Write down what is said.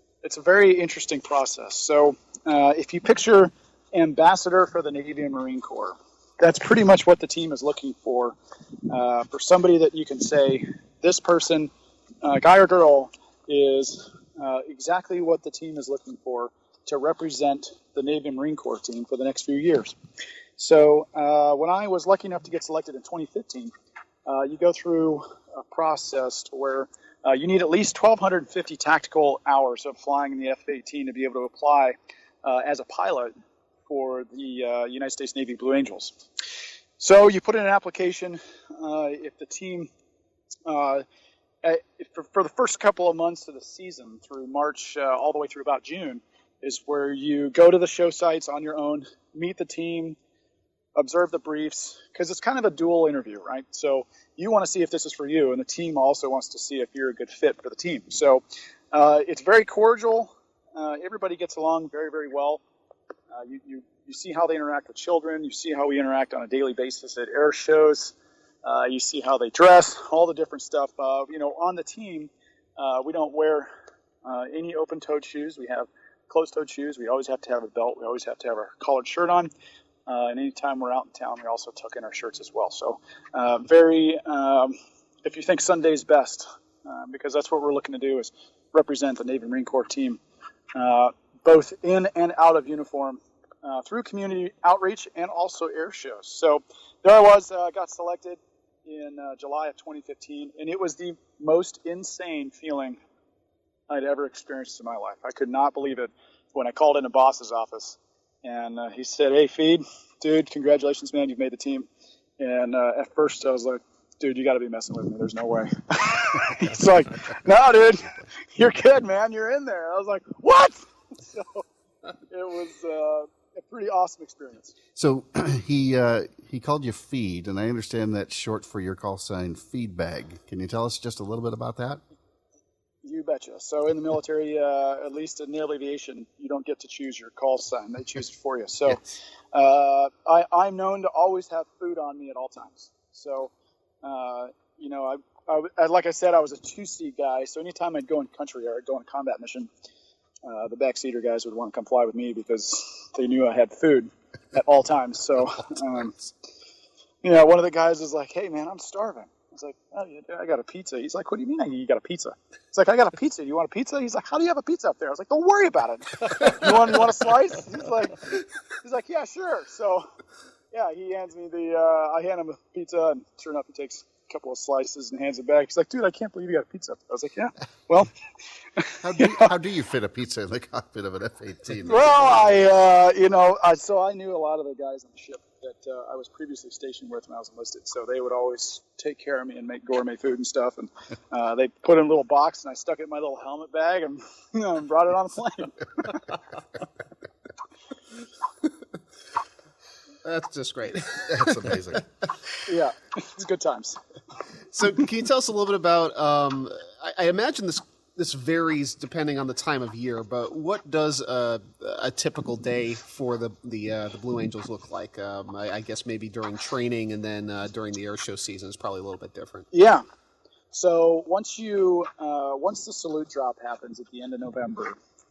it's a very interesting process. So uh, if you picture ambassador for the Navy and Marine Corps, that's pretty much what the team is looking for. Uh, for somebody that you can say, this person, uh, guy or girl, is uh, exactly what the team is looking for to represent the Navy and Marine Corps team for the next few years. So when I was lucky enough to get selected in 2015, uh, you go through process to where uh, you need at least 1,250 tactical hours of flying in the F-18 to be able to apply as a pilot for the uh, United States Navy Blue Angels. So you put in an application. Uh, if the team uh, uh, for, for the first couple of months of the season, through March uh, all the way through about June, is where you go to the show sites on your own, meet the team, observe the briefs, because it's kind of a dual interview, right? So you want to see if this is for you, and the team also wants to see if you're a good fit for the team. So uh, it's very cordial. Uh, everybody gets along very, very well. Uh, you, you, you see how they interact with children. You see how we interact on a daily basis at air shows. Uh, you see how they dress, all the different stuff. Uh, you know, on the team, uh, we don't wear any open-toed shoes. We have closed-toed shoes. We always have to have a belt. We always have to have our collared shirt on. Uh, and anytime we're out in town, we also tuck in our shirts as well. So, uh, very, um, if you think Sunday's best, because that's what we're looking to do is represent the Navy Marine Corps team, both in and out of uniform uh, through community outreach and also air shows. So there I was, uh, got selected in uh, July of 2015, and it was the most insane feeling I'd ever experienced in my life. I could not believe it when I called in a boss's office, and uh, he said, "Hey, Feed, dude, congratulations, man, you've made the team." And uh, at first, I was like, "Dude, you got to be messing with me. There's no way." He's like, "No, dude, you're good, man. You're in there." I was like, "What?" So it was uh, a pretty awesome experience. So he uh, he called you Feed, and I understand that's short for your call sign Feedbag. Can you tell us just a little bit about that? You betcha. So in the military, uh, at least in naval aviation, you don't get to choose your call sign; they choose it for you. So Yes. uh, I, I'm known to always have food on me at all times. So uh, you know, I, I, I- like I said, I was a two seat guy. So anytime I'd go in country or I'd go on a combat mission, uh, the backseater guys would want to come fly with me because they knew I had food at all times. So, um, you know, one of the guys was like, "Hey, man, I'm starving." I like, "Oh, yeah, I got a pizza." He's like, "What do you mean you got a pizza?" He's like, "I got a pizza. You want a pizza?" He's like, "How do you have a pizza up there?" I was like, "Don't worry about it. you want you want a slice?" He's like, "He's like, yeah, sure." So, yeah, he hands me the. Uh, I hand him a pizza, and sure enough, he takes a couple of slices and hands it back. He's like, "Dude, I can't believe you got a pizza." I was like, "Yeah, well." How do you, how do you fit a pizza in the cockpit of an F eighteen? Well, I, uh, you know, I, so I knew a lot of the guys on the ship that uh, I was previously stationed with when I was enlisted. So they would always take care of me and make gourmet food and stuff. And uh, they put in a little box, and I stuck it in my little helmet bag and you know, brought it on the plane. That's just great. That's amazing. yeah, it's good times. so, can you tell us a little bit about? Um, I, I imagine this this varies depending on the time of year, but what does a, a typical day for the the uh, the Blue Angels look like? Um, I, I guess maybe during training and then uh, during the air show season is probably a little bit different. Yeah. So once you uh, once the salute drop happens at the end of November,